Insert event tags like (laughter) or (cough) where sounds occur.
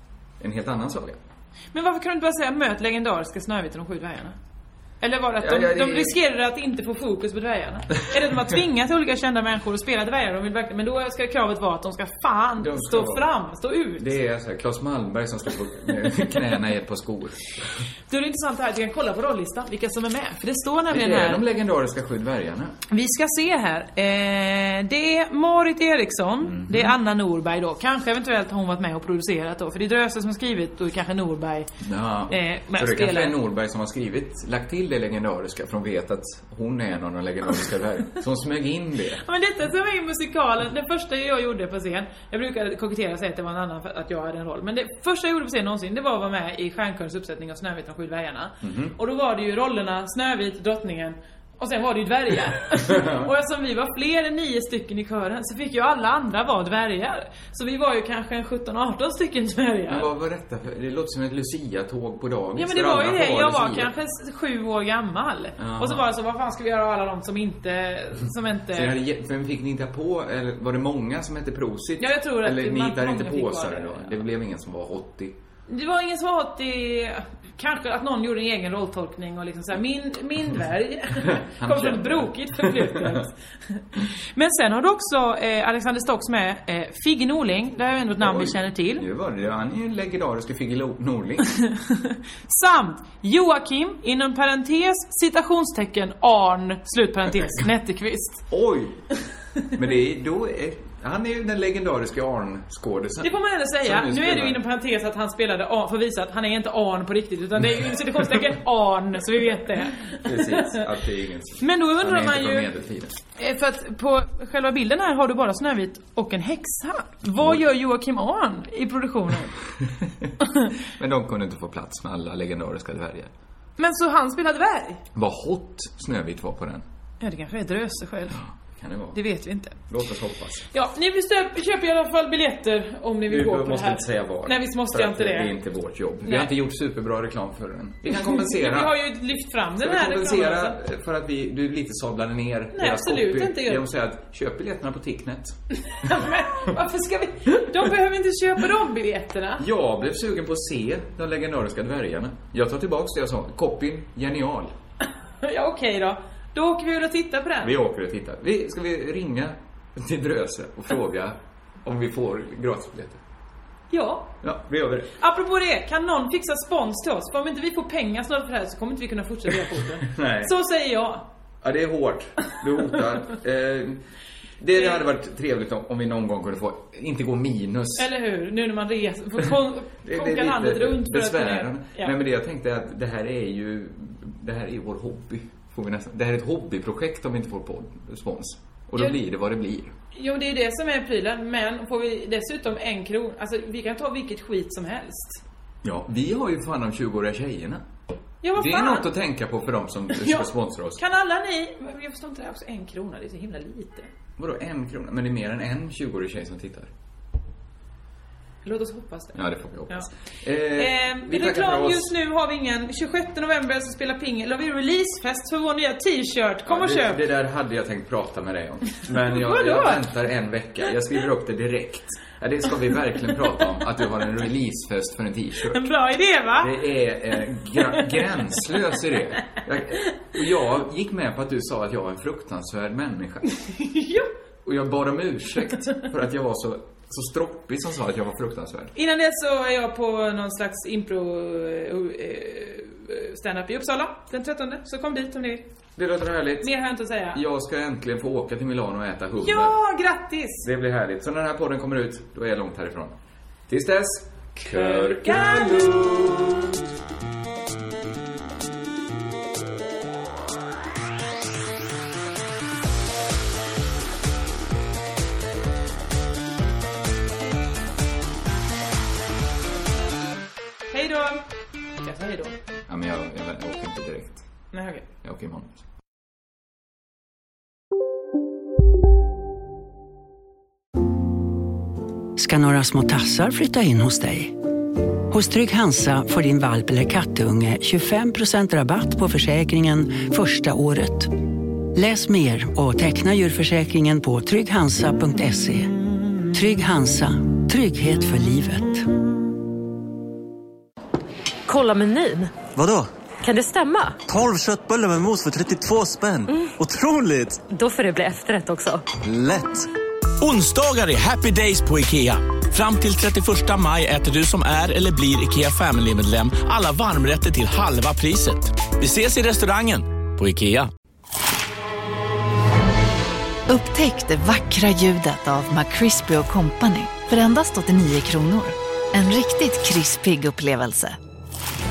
en helt annan saga. Men varför kan du inte bara säga möt legendariska Snövit och de sju dvärgarna? Eller var det att Ja, de, ja, det- de riskerar att inte få fokus på dvärgarna? Är det att de har tvingat olika kända människor att spela dvärgar? De vill verkligen, men då ska kravet vara att de ska fan De ska stå vara- fram, stå ut. Det är så här, Claes Malmberg som står på med (laughs) knäna i ett par skor. Då är det intressant det här att vi kan kolla på rollistan, vilka som är med. För det står Det nämligen är här... de legendariska sju dvärgarna. Vi ska se här. Eh, det är Marit Eriksson, det är Anna Norberg då. Kanske eventuellt har hon varit med och producerat då. För det är Dröse som har skrivit och kanske Norberg. Ja. Eh, men så det kanske spelar- är Norberg som har skrivit, lagt till det legendariska för hon vet att hon är en av de legendariska dvärgarna. Så hon smög in det. Ja, men detta som är ju musikalen, det första jag gjorde på scen. Jag brukade kokettera och säga att det var en annan, för att jag hade en roll. Men det första jag gjorde på scen någonsin, det var att vara med i Stjärnkörens uppsättning av Snövit och de sju dvärgarna. Mhm. Och då var det ju rollerna Snövit, Drottningen och sen var det ju (laughs) dvärgar. och eftersom vi var fler än nio stycken i kören så fick ju alla andra vara dvärgar. Så vi var ju kanske en 17-18 stycken dvärgar. Men vad var detta för? Det låter som ett Lucia-tåg på dagis. Ja men det där var ju alla det, får jag var Lucia. kanske s- sju år gammal. Ja. Och så var det så, vad fan ska vi göra av alla de som inte, som Så ni hade inte... ge- Vem fick ni hitta på? Eller var det många som hette Prosit? Ja, jag tror att Eller det- ni man- hittade inte många fick på vara sig det, då? Det blev ingen som var 80. Det var ingen som var att det... Kanske att någon gjorde en egen rolltolkning och liksom såhär, min, min (laughs) dvärg Han kom från kände. ett brokigt förflutet. men sen har du också eh, Alexander Stocks med, eh, Figge Norling, det här är ju ändå ett namn vi Oj, känner till. Nu var det ju- Han är ju en legendarisk Figge Lo- Norling. (laughs) Samt Joakim, inom parentes, citationstecken, Arn, (laughs) slutparentes, Netteqvist. Oj! Men det är då... Är, han är ju den legendariska Arn-skådisen. Det får man ändå säga. Som Nu är det spelar. ju inom parentes att han spelade Arn, för att visa att han är inte Arn på riktigt, utan det är ju (laughs) inom citationstecken Arn, så vi vet det. Precis, att det är ingen... Men då undrar han är man inte ju- Från medeltiden. (laughs) Eh, För att på själva bilden här har du bara Snövit och en häxa. Vad gör Joakim Arn i (laughs) produktionen? Men de kunde inte få plats med alla legendariska dvärgar. Men så han spelar dvärg? Vad hot Snövit var på den. Ja, det kanske är Dröse själv. Kan det vara. Det vet vi inte. Låt oss hoppas. Ja, ni vill stöp, köpa i alla fall biljetter om ni vill Vi gå på det måste här. inte säga vad. Nej, visst måste För jag att inte det. Det är inte vårt jobb. Vi Nej. har inte gjort superbra reklam för den. Vi kan (laughs) kompensera. Vi har ju lyft fram Ska den vi här kompensera reklamen. för att vi, du lite sablade ner absolut copy inte. genom att säga att köp biljetterna på Ticknet. (laughs) Men varför ska vi... De behöver inte köpa de biljetterna. Jag blev sugen på att se de legendariska dvärgarna. Jag tar tillbaks det jag sa. Copyn, genial. Ja, okej då. Då åker vi väl och tittar på den. Vi åker och tittar. Vi, ska vi ringa till Dröse och fråga om vi får gratisbiljetter? Ja. Ja, vi gör vi det. Apropå det, kan någon fixa spons till oss? För om inte vi får pengar snart för det här så kommer inte vi kunna fortsätta göra porten. (laughs) Nej. Så säger jag. Ja, det är hårt. Du hotar. (laughs) eh, det, det hade varit trevligt om, om vi någon gång kunde få, inte gå minus. Eller hur? Nu när man reser, (laughs) får kon- Det, det konka är landet lite runt för att besvärande. Ja. Nej, men det jag tänkte är att det här är ju, det här är ju vår hobby. Får vi nästan. Det här är ett hobbyprojekt om vi inte får podd, spons. Och då Ja. blir det vad det blir. Jo, det är det som är prylen. Men får vi dessutom en kron, alltså vi kan ta vilket skit som helst. Ja, vi har ju fan de 20-åriga tjejerna. Ja, vad Det är fan? något att tänka på för de som (laughs) Ja. ska sponsra oss. Kan alla ni... men Jag förstår inte det här också. En krona, det är så himla lite. Vadå en krona? Men det är mer än en 20-årig tjej som tittar. Låt oss hoppas det. Ja, det får vi hoppas. Ja. Eh, Eh, vi tackar för reklam oss. just nu har vi ingen. 26 november så spelar pingel. Då har vi releasefest för vår nya t-shirt. Kom och det, köp! Det där hade jag tänkt prata (laughs) med dig om. Men jag, Vadå? jag väntar en vecka. Jag skriver upp det direkt. Ja, det ska vi verkligen prata om. Att du har en releasefest för en t-shirt. En bra idé va? Det är eh, gra- gränslös i det. Jag, och jag gick med på att du sa att jag var en fruktansvärd människa. (laughs) ja. Och jag bad om ursäkt för att jag var så, så stroppig som sa att jag var fruktansvärd. Innan det så är jag på någon slags impro eh, eh, stand-up i Uppsala den 13. Så kom dit om ni vill. Det låter härligt. Mer har jag inte att säga. Jag ska äntligen få åka till Milano och äta hummer. Ja, grattis! Det blir härligt. Så när den här podden kommer ut, då är jag långt härifrån. Tills dess, Körkalut. Hej då! Ska jag säga hej då? Ja, men jag, jag, jag åker inte direkt. Nej, okej. Jag åker imorgon. ska några små tassar flytta in hos dig. Hos Trygg Hansa får din valp eller kattunge 25% rabatt på försäkringen första året. Läs mer och teckna djurförsäkringen på trygghansa.se. Trygg Hansa, trygghet för livet. Kolla menyn. Vadå? Kan det stämma? 12 köttbullar med mos för 32 spänn. Otroligt! Mm. Då får det bli efterrätt också. Lätt! Onsdagar är happy days på IKEA. Fram till 31 maj äter du som är eller blir IKEA Family-medlem alla varmrätter till halva priset. Vi ses i restaurangen på IKEA. Upptäck det vackra ljudet av McCrispy Company för endast 89 kronor. En riktigt krispig upplevelse.